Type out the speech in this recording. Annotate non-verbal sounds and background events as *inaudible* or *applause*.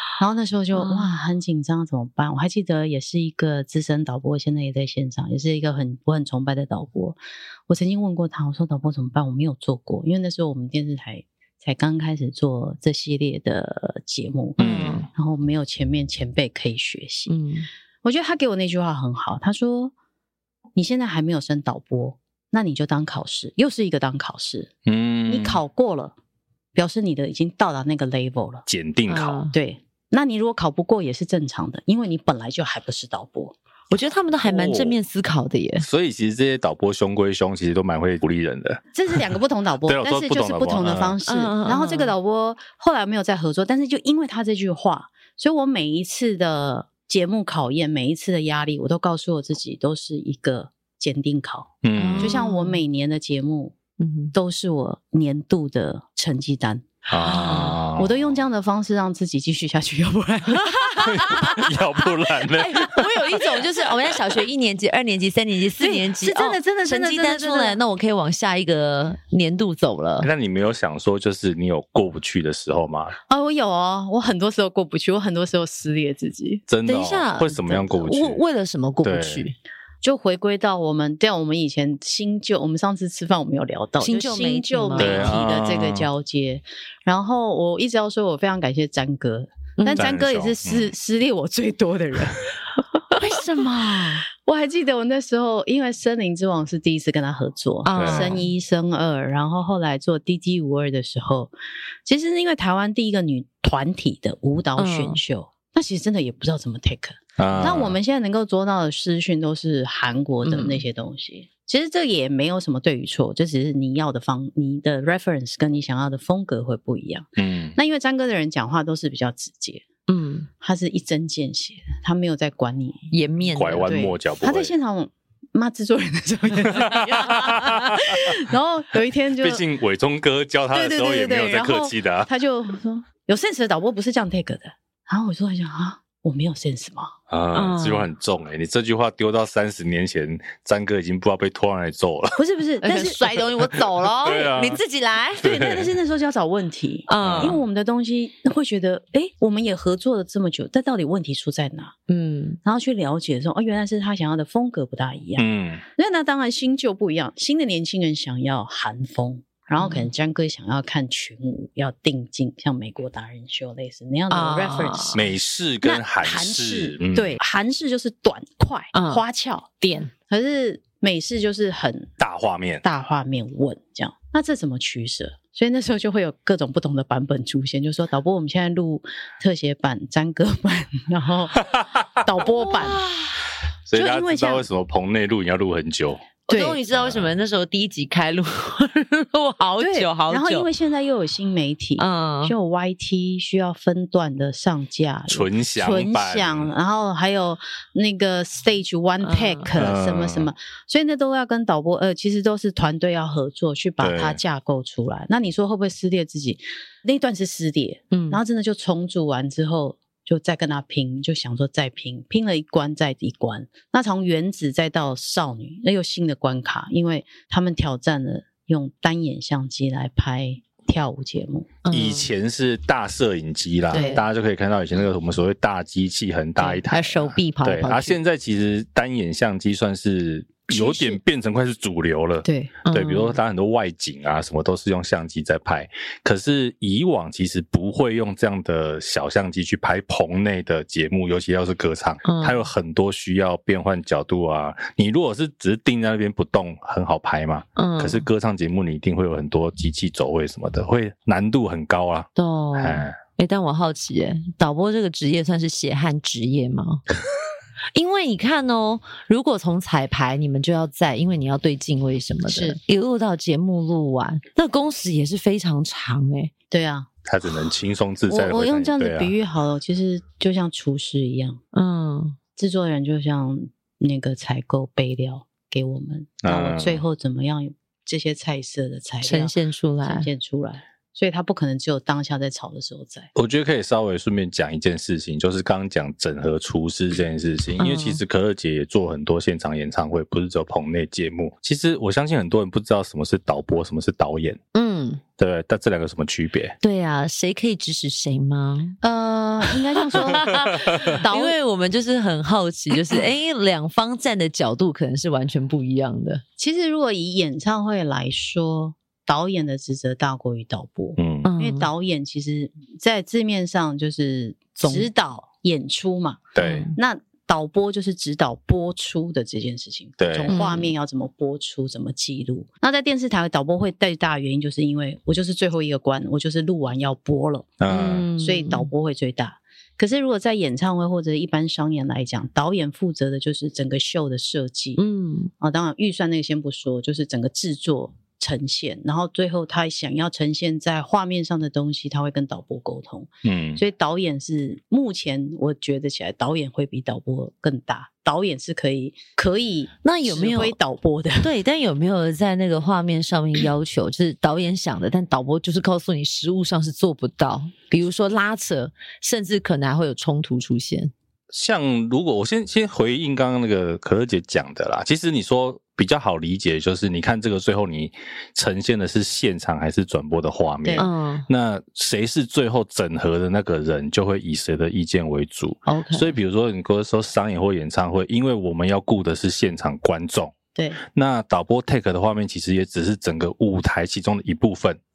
然后那时候就嗯哇很紧张，怎么办？我还记得也是一个资深导播，现在也在现场，也是一个很我很崇拜的导播。我曾经问过他，我说导播怎么办？我没有做过，因为那时候我们电视台才刚开始做这系列的节目，嗯然后没有前面前辈可以学习。嗯我觉得他给我那句话很好，他说：“你现在还没有升导播，那你就当考试，又是一个当考试。嗯，你考过了，表示你的已经到达那个 level 了。检定考，嗯对，那你如果考不过也是正常的，因为你本来就还不是导播。我觉得他们都还蛮正面思考的哦耶。所以其实这些导播凶归凶，其实都蛮会鼓励人的。这是两个不同导 *laughs* 播，对我但说是不就同是导不播同的嗯方式。嗯嗯嗯然后这个导播后来没有再合作，但是就因为他这句话，所以我每一次的节目考验，每一次的压力，我都告诉我自己都是一个检定考。嗯，就像我每年的节目嗯，都是我年度的成绩单，啊，我都用这样的方式让自己继续下去，要不然 *laughs* 要不然呢？哎，我有一种就是，哦我在小学一年级、二年级、三年级、四年级，是真的哦真的真的成绩真的单真出的来，那我可以往下一个年度走了。那你没有想说，就是你有过不去的时候吗？啊，我有哦，我很多时候过不去，我很多时候撕裂自己。真的哦、等一下，会怎么样过不去？为为了什么过不对去？就回归到我们，对啊，我们以前新旧，我们上次吃饭我们有聊到新就旧媒新体旧吗媒体对的啊这个交接。然后我一直要说，我非常感谢詹哥，嗯但詹詹哥也兄是撕嗯撕裂我最多的人。为什么？我还记得我那时候，因为《森林之王》是第一次跟他合作，啊生一生二，然后后来做 D D 五二的时候，其实是因为台湾第一个女团体的舞蹈选秀，那其实真的也不知道怎么 take。啊那、我们现在能够捉到的资讯都是韩国的那些东西。其实这也没有什么对与错，这只是你要的方、你的 reference 跟你想要的风格会不一样。嗯那因为詹哥的人讲话都是比较直接， *laughs* 嗯，他是一针见血的，他没有在管你。颜面的拐弯对抹角不会。他在现场骂制作人的时候也是 *laughs* 一样，然后有一天就毕竟伟忠哥教他对的对时候对也没对有对，在然后客气的啊。他就说有 sense 的导播不是这样 take 的，然后我就在想啊，我没有 sense 吗？啊，嗯这句话很重哎、你这句话丢到三十年前，詹哥已经不知道被拖上来揍了。不是不是，而但且是摔东西我走喽 *laughs* 对啊，你自己来。对，但但是那时候就要找问题。因为嗯我们的东西会觉得，哎，我们也合作了这么久，但到底问题出在哪？嗯然后去了解说，哦，原来是他想要的风格不大一样。嗯，那、那当然新旧不一样，新的年轻人想要韩风，然后嗯可能江哥想要看群舞，要定镜，像美国达人秀类似那样的啊 reference。美式那跟韩式式，嗯、对韩式就是短快、嗯花俏，点可是美式就是很大画面，大画面问这样，那这怎么取舍？所以那时候就会有各种不同的版本出现，就说导播，我们现在录特写版、詹哥版，然后导播版， *laughs* 所以就大因为家哎知这道样为什么棚内录影要录很久。我对终于知道为什么那时候第一集开录 *laughs* 录好对久好久，然后因为现在又有新媒体，嗯就有 YT 需要分段的上架，纯享纯版享，嗯然后还有那个 Stage One 嗯 Pack、嗯什么什么，所以那都要跟导播呃，其实都是团队要合作去把对它架构出来。那你说会不会撕裂自己？那一段是撕裂，嗯然后真的就重组完之后。就再跟他拼，就想说再拼，拼了一关再一关。那从原子再到少女，那又新的关卡，因为他们挑战了用单眼相机来拍跳舞节目。以前是大摄影机啦对，大家就可以看到以前那个我们所谓大机器，很大一还台有啊，手臂跑来对，跑去，啊，现在其实单眼相机算是有点变成快是主流了。对，对，嗯比如说，大家很多外景啊，什么都是用相机在拍。可是以往其实不会用这样的小相机去拍棚内的节目，尤其要是歌唱，嗯它有很多需要变换角度啊。你如果是只是定在那边不动，很好拍嘛。嗯可是歌唱节目你一定会有很多机器走位什么的，会难度很高啊。懂哦哎，哎、但我好奇、欸，导播这个职业算是血汗职业吗？ *laughs* 因为你看哦，如果从彩排，你们就要在，因为你要对镜位什么的，是一路到节目录完，那工时也是非常长哎、对啊，他只能轻松自在的。我我用这样啊的比，喻好了，其实就像厨师一样，嗯制作人就像那个采购备料给我们，那嗯我最后怎么样这些菜色的材料呈现出来呈现出来，所以他不可能只有当下在炒的时候在。我觉得可以稍微顺便讲一件事情，就是刚刚讲整合厨师这件事情，因为嗯其实可乐姐也做很多现场演唱会，不是只有棚内节目。其实我相信很多人不知道什么是导播，什么是导演，嗯，对不对？但这两个有什么区别？对啊，谁可以指使谁 *laughs* 吗？呃，应该这样说，导因为我们就是很好奇，就是哎，两、方站的角度可能是完全不一样的。 *laughs* 其实如果以演唱会来说，导演的职责大过于导播，嗯，嗯，因为导演其实在字面上就是总指导演出嘛，对，嗯那导播就是指导播出的这件事情，对从画面要怎么播出，怎么记录。那在电视台导播会最大的原因，就是因为我就是最后一个关，我就是录完要播了，嗯，所以导播会最大。可是如果在演唱会或者一般商演来讲，导演负责的就是整个秀的设计，嗯啊，当然预算那个先不说，就是整个制作呈现，然后最后他想要呈现在画面上的东西，他会跟导播沟通。嗯，所以导演是目前我觉得起来，导演会比导播更大。导演是可以可以那有没有指挥导播的？对，但有没有在那个画面上面要求，就是导演想的，但导播就是告诉你实物上是做不到，比如说拉扯，甚至可能还会有冲突出现。像如果我先先回应刚刚那个可乐姐讲的啦，其实你说比较好理解，就是你看这个最后你呈现的是现场还是转播的画面对？嗯那谁是最后整合的那个人，就会以谁的意见为主。 ，OK，所以，比如说你跟我说商演或演唱会，因为我们要顾的是现场观众， *laughs* 对，那导播 take 的画面其实也只是整个舞台其中的一部分，